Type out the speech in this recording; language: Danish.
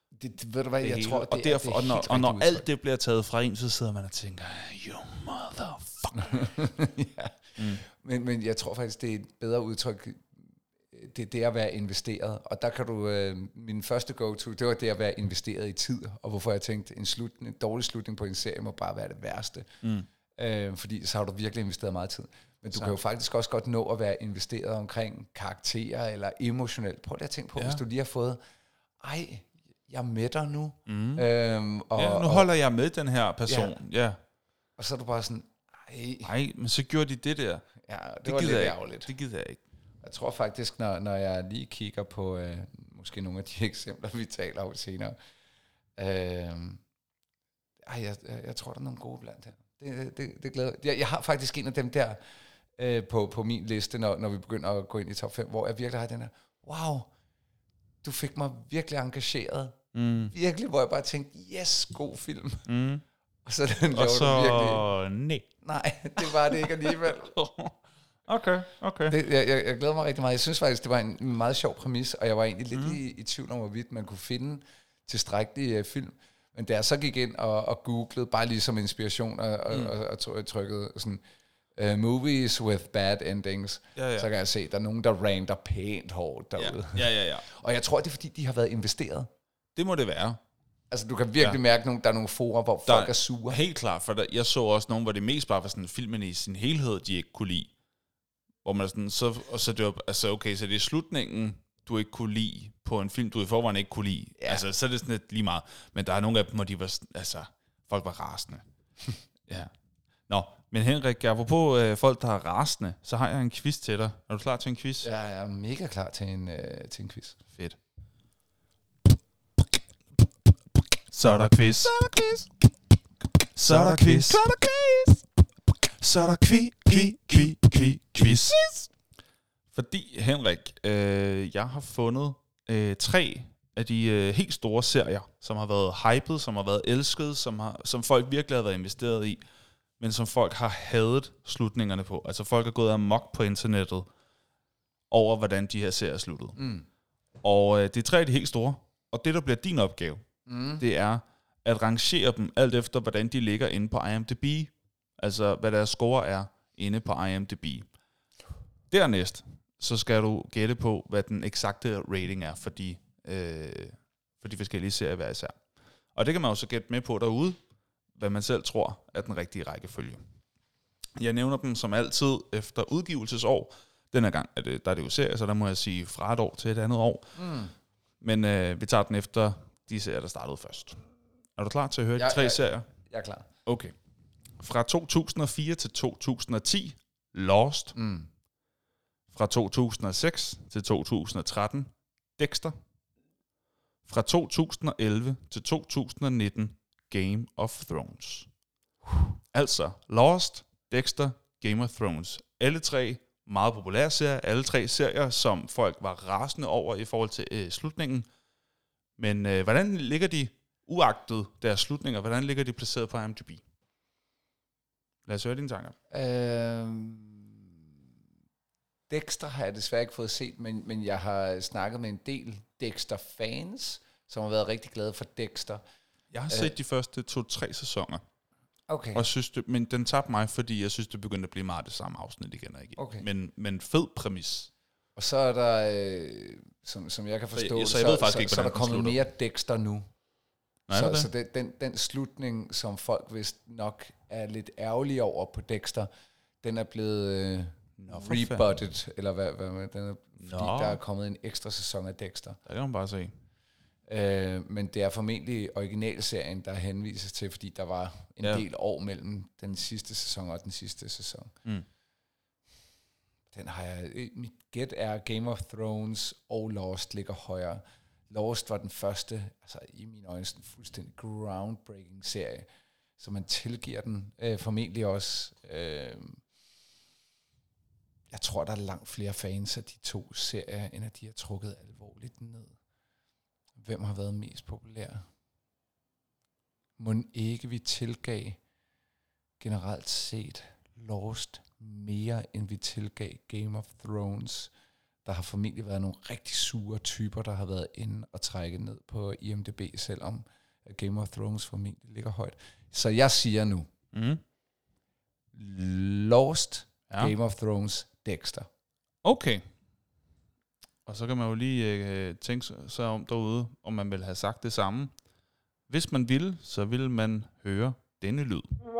Det, det, ved du hvad, det jeg hele. tror, det og, derfor, er, og det når, helt og når alt det bliver taget fra en, så sidder man og tænker, you motherfucker. ja. Mm. men, men jeg tror faktisk, det er et bedre udtryk, det, det er at være investeret. Og der kan du, øh, min første go-to, det var det at være investeret i tid. Og hvorfor jeg tænkte, en, slut, en dårlig slutning på en serie må bare være det værste. Mm. Øh, fordi så har du virkelig investeret meget tid. Men du kan jo faktisk også godt nå at være investeret omkring karakterer eller emotionelt. Prøv lige at tænke på, ja. hvis du lige har fået, ej, jeg er dig nu. Mm. Øhm, og, Ja, nu og, holder jeg med den her person. Ja. ja. og så er du bare sådan, ej, Nej, men så gjorde de det der. ja, det, Det, var lidt jeg ærgerligt. ikke. Det gider jeg ikke. Jeg tror faktisk, når, når jeg lige kigger på øh, måske nogle af de eksempler, vi taler om senere, øh, ej, jeg, jeg, jeg tror, der er nogle gode blandt her. Det, det, det glæder jeg. Jeg har faktisk en af dem der øh, på, på min liste, når, når vi begynder at gå ind i top 5, hvor jeg virkelig har den her, wow, du fik mig virkelig engageret. Mm. Virkelig, hvor jeg bare tænkte, yes, god film. Mm. Og så den Og du virkelig. så... Nej. Nej, det var det ikke alligevel. Okay, okay. Det, jeg, jeg, jeg glæder mig rigtig meget. Jeg synes faktisk, det var en meget sjov præmis, og jeg var egentlig lidt i, i tvivl om, hvorvidt man kunne finde tilstrækkelige uh, film. Men da jeg så gik ind og, og googlede, bare lige som inspiration, og, og, og, og try- trykkede sådan, uh, movies with bad endings, Ja, ja. så kan jeg se, at der er nogen, der ranter pænt hårdt Ja, derude. ja, ja, ja. Og jeg tror, det er, fordi de har været investeret. Det må det være. Altså, du kan virkelig Ja. mærke, at der er nogle forer, hvor Der folk er sure. Helt klart, for der, jeg så også nogen, hvor det mest bare var sådan filmen i sin helhed, de ikke kunne lide. Hvor man sådan, så, og så det var, altså okay, så det er slutningen, du ikke kunne lide på en film, du i forvejen ikke kunne lide. Ja. Altså, så er det sådan lidt lige meget. Men der er nogle af dem, hvor de var, altså, folk var rasende. ja. Nå, men Henrik, apropos øh, folk, der er rasende, så har jeg en quiz til dig. Er du klar til en quiz? Ja, jeg er mega klar til en, øh, til en quiz. Fedt. Så er der quiz. Så er der quiz. Så er der quiz. Så er der quiz. Så er der kvi, kvi, kvi, kvi, quiz. Fordi, Henrik, øh, jeg har fundet øh, tre af de øh, helt store serier, som har været hyped, som har været elsket, som, har, som folk virkelig har været investeret i, men som folk har hadet slutningerne på. Altså folk er gået amok på internettet over, hvordan de her serier sluttede. Mm. Og øh, det er tre af de helt store, og det, der bliver din opgave, Mm. det er at rangere dem alt efter, hvordan de ligger inde på IMDb. Altså, hvad deres score er inde på IMDb. Dernæst, så skal du gætte på, hvad den eksakte rating er for de, øh, for de forskellige serier hver især. Og det kan man jo så gætte med på derude, hvad man selv tror er den rigtige rækkefølge. Jeg nævner dem som altid efter udgivelsesår. Denne gang er det, der er det jo serie, så der må jeg sige fra et år til et andet år. Mm. Men øh, vi tager den efter de serier, der startede først. Er du klar til at høre Ja, de tre ja. serier? Jeg er klar. Okay. Fra 2004 til 2010, Lost. Mm. Fra 2006 til 2013, Dexter. Fra 2011 til 2019, Game of Thrones. Altså, Lost, Dexter, Game of Thrones. Alle tre meget populære serier. Alle tre serier, som folk var rasende over i forhold til øh, slutningen. Men øh, hvordan ligger de, uagtet deres slutninger, hvordan ligger de placeret på IMDb? Lad os høre dine tanker. Øhm, Dexter har jeg desværre ikke fået set, men, men jeg har snakket med en del Dexter-fans, som har været rigtig glade for Dexter. Jeg har Øh. set de første to-tre sæsoner, Okay. og synes det, men den tabte mig, fordi jeg synes, det begyndte at blive meget det samme afsnit igen og igen. Okay. Men, men fed præmis. Og så er der, øh, som, som jeg kan forstå, jeg- så jeg ved faktisk så, ikke, så er der kommet slutter. mere Dexter nu. Nej, så det så det? den, den, slutning, som folk vist nok er lidt ærgerlige over på Dexter, den er blevet øh, Nå, rebutted, eller hvad, hvad hvad- den er, fordi Nå. der er kommet en ekstra sæson af Dexter. Der kan man bare se. Øh, men det er formentlig originalserien, der henvises til, fordi der var en ja. del år mellem den sidste sæson og den sidste sæson. Mm. Den har jeg... Mit gæt er Game of Thrones og Lost ligger højere. Lost var den første, altså i mine øjne, sådan en fuldstændig groundbreaking serie, så man tilgiver den øh, formentlig også. Øh, jeg tror, der er langt flere fans af de to serier, end at de har trukket alvorligt ned. Hvem har været mest populær? Må ikke vi tilgav generelt set Lost mere, end vi tilgav Game of Thrones. Der har formentlig været nogle rigtig sure typer, der har været inde og trække ned på IMDb, selvom Game of Thrones formentlig ligger højt. Så jeg siger nu, Mm. Lost, Ja. Game of Thrones, Dexter. Okay. Og så kan man jo lige øh, tænke sig om derude, om man vil have sagt det samme. Hvis man ville, så ville man høre denne lyd.